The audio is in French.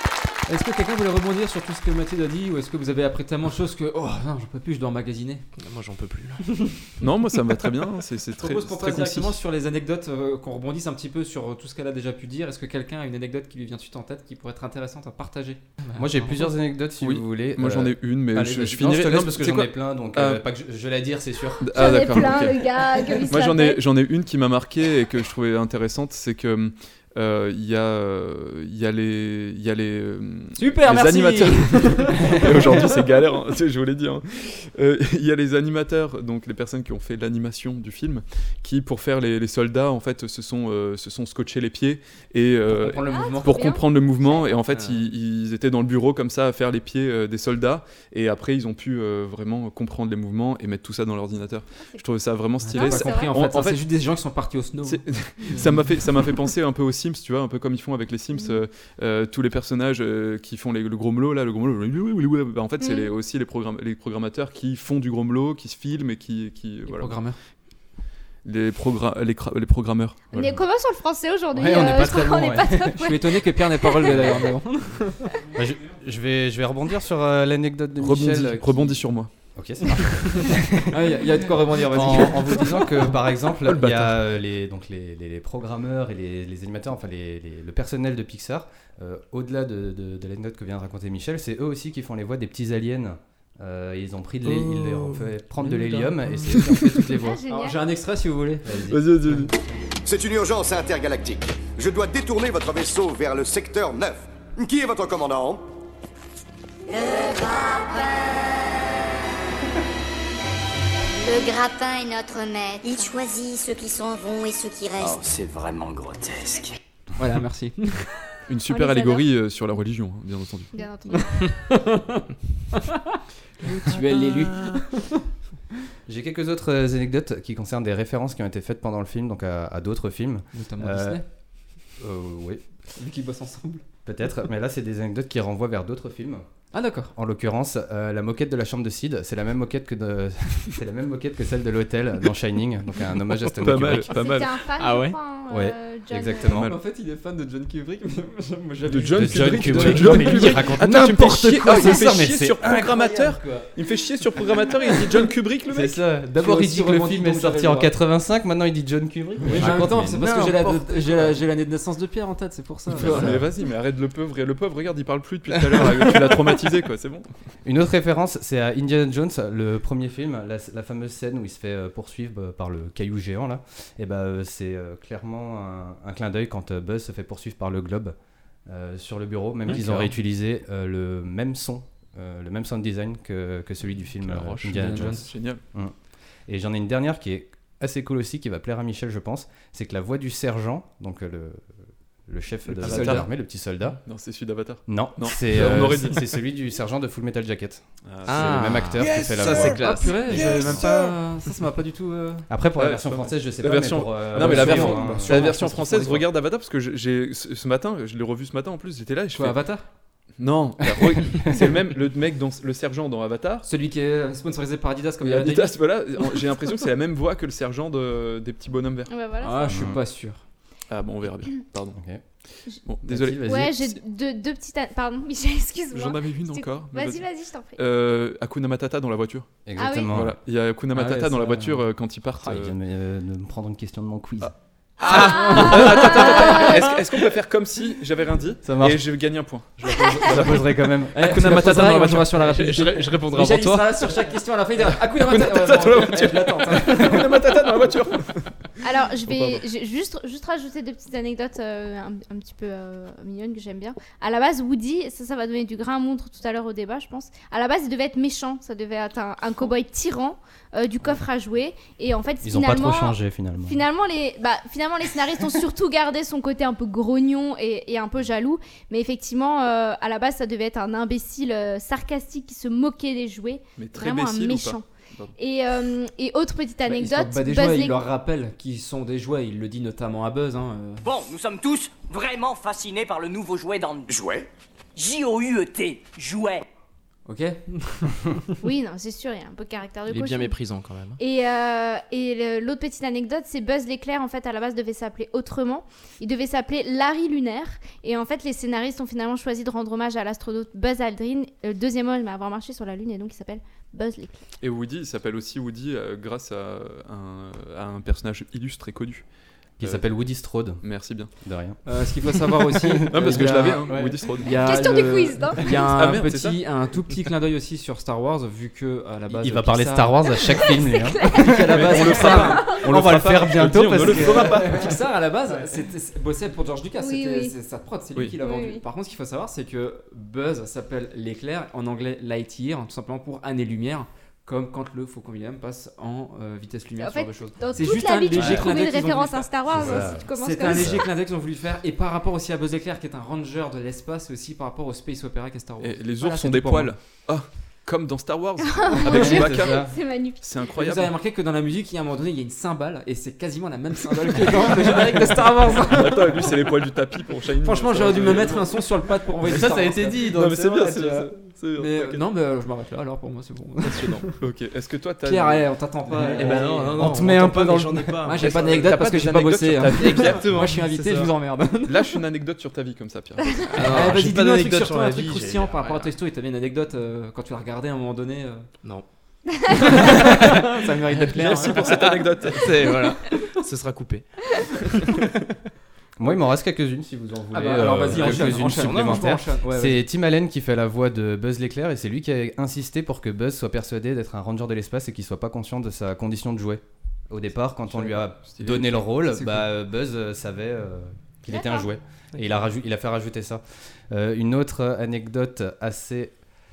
Est-ce que quelqu'un voulait rebondir sur tout ce que Mathilde a dit ou est-ce que vous avez appris tellement de choses que oh non j'en peux plus je dois emmagasiner Moi j'en peux plus. Non, moi, ça me va très bien, hein. C'est- c'est Je très- propose qu'on c'est très passe directement concis. sur les anecdotes euh, qu'on rebondisse un petit peu sur euh, tout ce qu'elle a déjà pu dire. Est-ce que quelqu'un a une anecdote qui lui vient tout de suite en tête qui pourrait être intéressante à partager Moi j'ai Bah, plusieurs anecdotes si Oui. vous voulez. euh, Moi, j'en ai une, mais allez, je- vas-y. je Non, finirai- te non, laisse parce parce que que j'en ai quoi plein donc Ah. euh, pas que je, je vais la dire c'est sûr. Ah, d'accord, ok. gars, comme ils se Moi j'en la ai, pètent. j'en ai une qui m'a marqué et que je trouvais intéressante, c'est que euh, il y a, euh, il y a les, il y a les, euh, Super, les merci. animateurs. et aujourd'hui c'est galère, hein, tu sais, je vous l'ai dit. hein. Euh, Il y a les animateurs, donc les personnes qui ont fait l'animation du film, qui pour faire les, les soldats en fait se sont, euh, se sont scotchés les pieds et Pour euh, comprendre le Ah, mouvement. pour trop bien. comprendre le mouvement. Et en fait Ah. ils, ils étaient dans le bureau comme ça à faire les pieds euh, des soldats et après ils ont pu euh, vraiment comprendre les mouvements et mettre tout ça dans l'ordinateur. Je trouvais ça vraiment Ah, stylé. j'ai pas compris, en fait, hein, c'est juste des gens qui sont partis au snow. c'est- Mmh. ça m'a fait ça m'a fait penser un peu aux Sims, tu vois, un peu comme ils font avec les Sims, euh, euh, tous les personnages euh, qui font les- le grommelot là, le grommelot. bah, en fait, c'est Mmh. les- aussi les, programme- les programmateurs qui font du grommelot, qui se filment et qui qui voilà. programmeurs. Les, progra- les, cra- les programmeurs. On voilà. est comment sur le français aujourd'hui Ouais, on est euh, pas je crois très qu'on loin, est pas ouais. top, Je ouais. suis étonné que Pierre n'ait pas relevé, d'ailleurs, mais bon. Bah, je, je vais, je vais rebondir sur euh, l'anecdote de Rebondis- Michel. euh, qui- rebondis sur moi. Ok, c'est parti. Ah, il y a- il y a de quoi rebondir, vas-y. En, en vous disant que, par exemple, Oh, le il y a bâtard. euh, les, donc les, les- les programmeurs et les, les animateurs, enfin les- les- le personnel de Pixar, euh, au-delà de, de, de l'anecdote que vient de raconter Michel, c'est eux aussi qui font les voix des petits aliens. Euh, ils ont pris de l'hé- ils leur ont fait prendre de l'hélium et c'est eux qui ont fait toutes les voix. Alors, J'ai un extrait si vous voulez. Vas-y, vas-y, vas-y. C'est une urgence intergalactique. Je dois détourner votre vaisseau vers le secteur 9. Qui est votre commandant Le grappin est notre maître. Il choisit ceux qui s'en vont et ceux qui restent. Oh, c'est vraiment grotesque. Voilà, merci. Une On super les allégorie euh, sur la religion, hein, bien entendu. Bien entendu. Tu es l'élu. J'ai quelques autres euh, anecdotes qui concernent des références qui ont été faites pendant le film, donc à, à d'autres films. Notamment Euh, Disney. euh, Oui. Vu qu'ils bossent ensemble. Peut-être, mais là c'est des anecdotes qui renvoient vers d'autres films. Ah d'accord. En l'occurrence, euh, la moquette de la chambre de Sid, c'est la même moquette que de... c'est la même moquette que celle de l'hôtel dans Shining, donc un hommage à Stanley Pas mal, Kubrick. pas mal. C'était un fan, je ouais. crois, hein, ouais, euh, John- exactement. Pas mal. En fait, il est fan de John Kubrick. mais moi, j'avais- De John De John Kubrick, Kubrick. de Non, John mais lui, il Kubrick. raconte Attends, tu me n'importe fais chier- quoi, ah, il me c'est ça, fait mais chier c'est sur programmateur. incroyable, quoi. Il me fait chier sur programmateur et il dit John Kubrick le C'est mec. ça. D'abord il dit que le film est sorti en 85, maintenant il dit John Kubrick. Oui, mais en même temps, c'est parce que j'ai la- j'ai la- j'ai l'année de naissance de Pierre en tête, c'est pour ça. Mais vas-y, mais arrête le pauvre, et le pauvre, regarde, il parle plus depuis tout à l'heure, là, tu l'as traumatisé, quoi, c'est bon. Une autre référence, c'est à Indiana Jones, le premier film, la, la fameuse scène où il se fait euh, poursuivre bah, par le caillou géant, là. Et bah, euh, c'est euh, clairement un, un clin d'œil quand euh, Buzz se fait poursuivre par le globe euh, sur le bureau, même qu'ils ont D'accord. réutilisé euh, le même son, euh, le même sound design que, que celui du film La euh, Roche, Indiana Indiana Jones. Jones, génial. Mm. Et j'en ai une dernière qui est assez cool aussi, qui va plaire à Michel, je pense. C'est que la voix du sergent, donc euh, le, le chef Le de petit la- de soldat. l'armée, le petit soldat. Non, c'est celui d'Avatar. Non, Non, c'est on euh, aurait c'est- dit. c'est celui du sergent de Full Metal Jacket. Ah. C'est le même acteur Yes, qui fait la ça, voix. c'est classe. Ah, purée, j'avais même pas- ça, ça m'a pas du tout, euh. Après, pour la Ouais, version c'est française, vrai. je sais La pas. version- Mais pour, euh, non, mais la sûrement, version, hein. la version française, Sûrement. regarde Avatar parce que je- j'ai ce ce matin, je l'ai revu ce matin en plus, j'étais là et je Quoi, fais Avatar Non, la re- c'est le même, le mec, dont, le sergent dans Avatar. Celui qui est sponsorisé par Adidas comme Et il y a la Adidas, Daily. voilà, j'ai l'impression que c'est la même voix que le sergent de- des petits bonhommes verts. Ouais, bah voilà, Ah, je Hmm. suis pas sûr. Ah bon, on verra bien. Pardon. Bon, Je- désolé. Mathilde, Ouais, j'ai deux, deux petites. an- Pardon, Michel, excuse-moi. J'en avais une Tu- encore. mais Vas-y, vas-y, je t'en prie. Euh, Hakuna Matata dans la voiture. Exactement. Ah oui. Voilà. Il y a Hakuna Ah ouais, Matata dans ça- la voiture euh, quand ils partent. Ah, il euh, vient de me- euh, de me prendre une question de mon quiz. Ah Attends, attends, attends, attends. Est-ce- Est-ce qu'on peut faire comme si j'avais rien dit Ça marche. Et je gagne un point. Je la Je la poserai quand même. Eh, Hakuna Tu la Matata poseras dans et la on voiture. jouera sur la Je- rapidité. Je, je répondrai Michel, avant il toi. sera sur chaque question à la fin. Il dira Hakuna Matata. Hakuna Matata dans la Ouais, voiture. je l'attends. Hakuna Matata dans la voiture. Alors, je Oh, pardon. vais j'ai juste, juste rajouter deux petites anecdotes euh, un, un petit peu euh, mignonnes que j'aime bien. À la base, Woody, ça, ça va donner du grain à montre tout à l'heure au débat, je pense. À la base, il devait être méchant. Ça devait être un, un cow-boy tyran euh, du coffre à jouer. Et en fait, Ils ont finalement. pas trop changé, finalement. Finalement, les, bah, finalement, les scénaristes ont surtout gardé son côté un peu grognon et, et un peu jaloux. Mais effectivement, euh, à la base, ça devait être un imbécile euh, sarcastique qui se moquait des jouets. Mais très Vraiment un bécile ou pas méchant. Pardon. Et, euh, et autre petite Ils anecdote, sortent pas des Buzz jouets, Bah, il l'é- leur rappelle qui sont des jouets. Il le dit notamment à Buzz. Hein. euh. Bon, nous sommes tous vraiment fascinés par le nouveau jouet dans Jouet J-O-U-E-T, E jouet. Ok Oui, non, c'est sûr, il y a un peu de caractère de Il est bien cochon. méprisant quand même. hein. Et, euh, et le- l'autre petite anecdote, c'est Buzz l'éclair, en fait, à la base, devait s'appeler autrement. Il devait s'appeler Larry Lunaire. Et en fait, les scénaristes ont finalement choisi de rendre hommage à l'astronaute Buzz Aldrin, euh, le deuxième homme à avoir marché sur la Lune, et donc il s'appelle Buzz l'éclair. Et Woody, il s'appelle aussi Woody euh, grâce à un, à un personnage illustre et connu. Qui Euh, s'appelle Woody Strode. Merci bien. De rien. Euh, ce qu'il faut savoir aussi. non, parce il que y je a- l'avais, hein, ouais. Woody Strode. Il y a Question le- du quiz, hein. non Il y a un, Ah merde, c'est ça petit, un tout petit clin d'œil aussi sur Star Wars, vu que à la base. Il va parler de Star Wars à chaque film, lui, hein. Vu qu'à la Mais base, on le Pixar- fera pas. Ah, On le fera pas, je te le dis, on ne le fera pas. Pixar, à la base, c'était- c'est- bossait pour George Lucas. Oui, c'était oui. c'est sa prod, c'est lui Oui. qui l'a Oui, vendu. oui. Par contre, ce qu'il faut savoir, c'est que Buzz s'appelle l'éclair, en anglais Lightyear, tout simplement pour année-lumière. Comme quand le Faucon William passe en euh, vitesse lumière, En ce genre fait, de choses. dans C'est toute juste la un vie, tu léger peux clin trouver d'œil une qu'ils ont voulu référence à faire. Star Wars, hein, si tu commences C'est comme un ça. léger clin d'œil qu'ils ont voulu faire. Et par rapport aussi à Buzz Éclair, qui est un ranger de l'espace, et aussi par rapport au Space Opera qui est Star Wars. Et les ours Voilà, sont c'est des tout pour poils. moi. Ah, comme dans Star Wars. Mon avec Dieu, Chewbacca. C'est magnifique. C'est Et Vous incroyable. avez remarqué que dans la musique, il y a un moment donné, il y a une cymbale et c'est quasiment la même cymbale que dans le générique de Star Wars. Attends, lui, c'est les poils du tapis pour Shining. Franchement, Ça, j'aurais dû c'est- me mettre un son sur le pad pour envoyer Mais du ça, Star ça a Wars, été quoi. dit, donc Non, mais c'est c'est vrai, bien, c'est- c'est- c'est- c'est- Mais, ok. Non, mais euh, je m'arrête là alors pour moi, c'est bon. Passionnant. Ok. Est-ce que toi, t'as. Pierre, eh, on t'attend pas. Eh ben non, non, non, On te met m'entend un peu pas, dans mais le- j'en ai pas. Moi, j'ai pas d'anecdote T'as parce que des j'ai pas anecdotes bossé, sur hein. ta vie. Exactement. Moi, je suis invité, C'est je ça. vous emmerde. Lâche une anecdote sur ta vie comme ça, Pierre. Eh, Ah, j'ai Vas-y, pas dis-nous un truc d'anecdote sur sur toi, la un truc vie, croustillant j'ai- par rapport à Toy Story. T'avais une anecdote euh, quand tu l'as regardé à un moment donné euh, Non. ça mérite d'être clair. Merci hein. pour cette anecdote. C'est- voilà. Ce sera coupé. Moi, il m'en reste quelques-unes si vous en voulez. euh, Ah bah, alors, vas-y, enchaîne, quelques-unes enchaîne. supplémentaires. Non, non, enchaîne. Ouais, c'est Tim Allen qui fait la voix de Buzz l'éclair et c'est lui qui a insisté pour que Buzz soit persuadé d'être un ranger de l'espace et qu'il soit pas conscient de sa condition de jouet. Au départ, quand on lui a Stylé. donné le rôle, C'est bah, euh, Buzz euh, savait euh, qu'il était un D'accord. jouet et il a, raju- il a fait rajouter ça. Euh, une autre anecdote assez